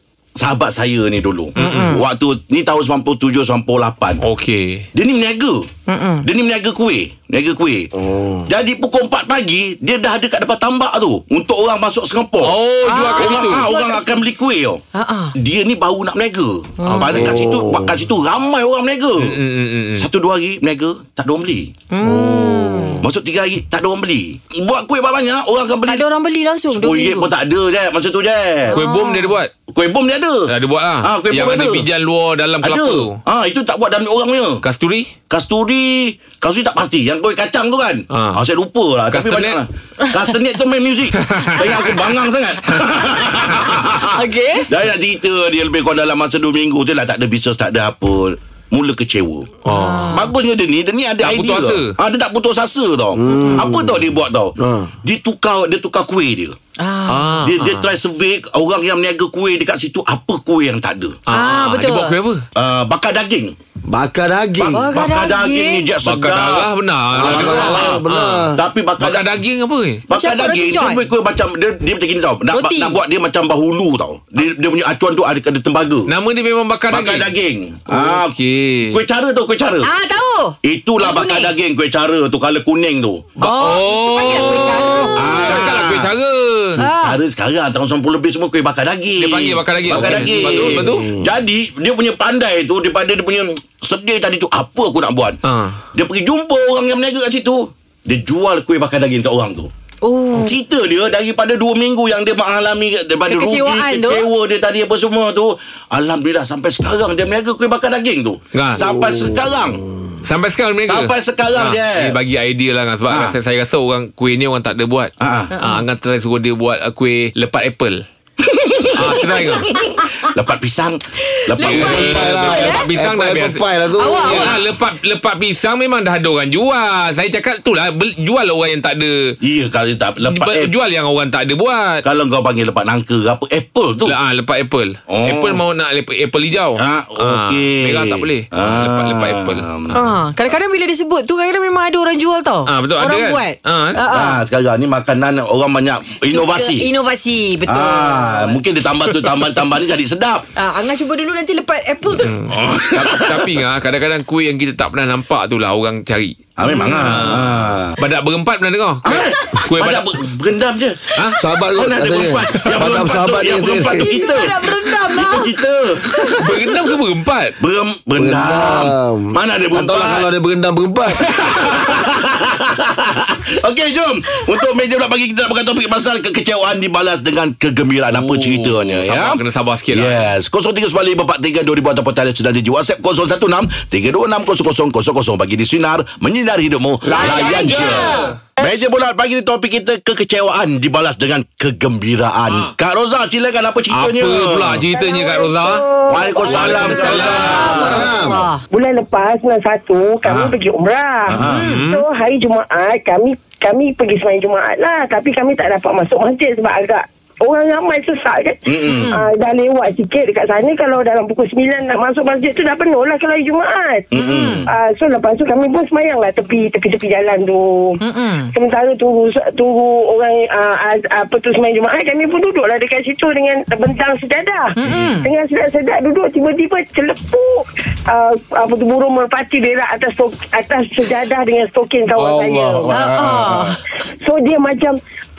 Sahabat saya ni dulu Mm-mm. Waktu Ni tahun 97-98 Oh. Okey. Dia ni meniaga Mm-mm. Dia ni meniaga kuih Meniaga kuih oh. Jadi pukul 4 pagi Dia dah dekat depan tambak tu Untuk orang masuk Singapura Oh, jual kat Orang situ. ah, orang akan beli kuih tau. Ah, ah. Dia ni baru nak berniaga. Oh. Pasal kat situ kat situ ramai orang berniaga. Mm, Satu dua hari berniaga tak ada orang beli. Hmm. Masuk tiga hari tak ada orang beli. Buat kuih banyak orang akan beli. Tak ada orang beli Oh. langsung RM10 RM20. pun tak ada je masa tu je. Kuih bom dia ada buat. Kuih bom dia ada. Ada buat lah. Ah, kuih Yang bom ada ada. pijan luar dalam kelapa. Ada. tu. Ah itu tak buat dalam orang punya. Kasturi? Kasturi Kasturi tak pasti Yang kuih kacang tu kan ha. Ha. ah, Saya lupa lah Tapi Castanet. banyak lah Castanet tu main muzik Saya ingat aku bangang sangat Okey. Dah nak cerita Dia lebih kurang dalam masa 2 minggu tu lah Tak ada bisnes Tak ada apa Mula kecewa Oh. Bagusnya dia ni Dia ni ada Tak idea putus asa. tau. ha, Dia tak putus asa tau hmm. Apa tau dia buat tau ha. Dia tukar Dia tukar kuih dia Ah. Ah. Dia, dia try survey Orang yang meniaga kuih Dekat situ Apa kuih yang tak ada Ah, betul. Dia buat kuih apa? uh, Bakar daging Bakar daging. Bak- Bakar Bakar daging. daging ni Jack Bakar darah sedap benar. Ah, Bakar benar. darah. Ah, benar. Tapi bakar, Bakar bakar daging daging apa? eh? Bakar Macam daging roti Dia john. buat kuih macam Dia, dia macam gini tau nak, Roti. nak buat dia macam bahulu tau Dia, dia punya acuan tu ada, ada tembaga Nama dia memang bakar, Bakar daging. daging, Ah, Okey. Kuih cara tu Kuih cara Ah, tahu. Itulah Kuih bakar kuning. daging Kuih cara tu Kala kuning tu Ba- oh. Ah. Cakaplah kuih cara. Ah. Cara sekarang Tahun 90 lebih semua Kuih bakar daging Dia panggil bakar daging. Bakar Okey. daging Lepas tu, lepas tu? Jadi Dia punya pandai tu Daripada dia punya Sedih tadi tu Apa aku nak buat Ah. Dia pergi jumpa orang yang meniaga kat situ Dia jual kuih bakar daging kat orang tu Oh. Cerita dia daripada dua minggu yang dia mengalami daripada rugi, Kekecewaan tu. kecewa dia tadi apa semua tu. Alhamdulillah sampai sekarang dia meniaga kuih bakar daging tu. Kan? Sampai sekarang. Sampai sekarang mereka. Sampai sekarang je. Dia bagi idea lah kan sebab Ah. ha. saya, saya rasa orang kuih ni orang tak ada buat. Ah. Ha. Ha. Angan try suruh dia buat uh, kuih lepat apple. ah, try ke? Lepat pisang. Lepat Eh, kuih. Lepat pisang dah Apple, biasa. apple pie lah tu. Awak- Yelah, lepat lepat pisang memang dah ada orang jual. Saya cakap tu lah bel- jual orang yang tak ada Iya kalau dia tak lepat Lepat apple. jual yang orang tak ada buat. Kalau kau panggil lepat nangka ke apa apple tu. Le, ah, lepat apple. Oh. Oh. Apple mau nak lepat apple hijau. Ah, okey. merah tak boleh. Ah. Lepat lepat apple. Ah, kadang-kadang bila disebut tu kadang-kadang memang ada orang jual tau. Ah, betul, ada orang kan? buat. Ah, eh? ah. ah. Ah, sekarang ni makanan orang banyak Suka inovasi. Inovasi, betul. Ah, mungkin dia tambah tu tambah-tambah ni jadi sedap. Ah, Angah cuba dulu nanti lepat apple tu. Hmm. tapi, tapi ngah, kadang-kadang kuih yang kita tak pernah nampak tu lah orang cari. Ah memang ah. ah. Badak berempat pernah dengar? Kuih, Ah, kuih badak, ber- berendam je. Ha? Sahabat Kau Oh, kot nak ada rasanya. perempuan Yang Padam berempat sahabat tu Yang dia saya. berempat tu kita Kita nak berendam lah. Itu kita Berendam ke berempat? Berem, berendam Berendam. Mana ada Tak tahu berempat lah kalau dia berendam berempat. Okey jom Untuk meja pula pagi Kita nak berkata topik pasal Kekecewaan dibalas dengan kegembiraan Apa Oh, ceritanya ya sabar, kena sabar sikit lah. Yes 0395432000 Ataupun talian sudah di WhatsApp 0163260000 Bagi di Sinar Menyinari hidupmu Layan je Meja bulat pagi ni topik kita Kekecewaan dibalas dengan kegembiraan Kak Roza silakan apa ceritanya Ah. Apa pula ceritanya Kak Roza? Waalaikumsalam. Ah. Bulan lepas 91 kami Aha. Aha. pergi umrah. Hmm. So hari Jumaat kami kami pergi sembahyang Jumaat lah tapi kami tak dapat masuk masjid sebab agak orang ramai sesak kan. Hmm. Uh, dah lewat sikit dekat sana kalau dalam pukul 9 nak masuk masjid tu dah penuh lah kalau hari Jumaat. Hmm. Uh, so lepas tu kami pun sembahyang lah tepi tepi-tepi jalan tu. Mm-mm. Sementara tunggu tunggu orang uh, az- apa tu sembahyang Jumaat kami pun duduklah dekat situ dengan bentang sejadah. Mm-hmm. Dengan sedap-sedap duduk tiba-tiba celepuk uh, apa tu burung merpati berak atas stok, atas sejadah dengan stokin kawan Allah saya. Allah. Ah, ah. So dia macam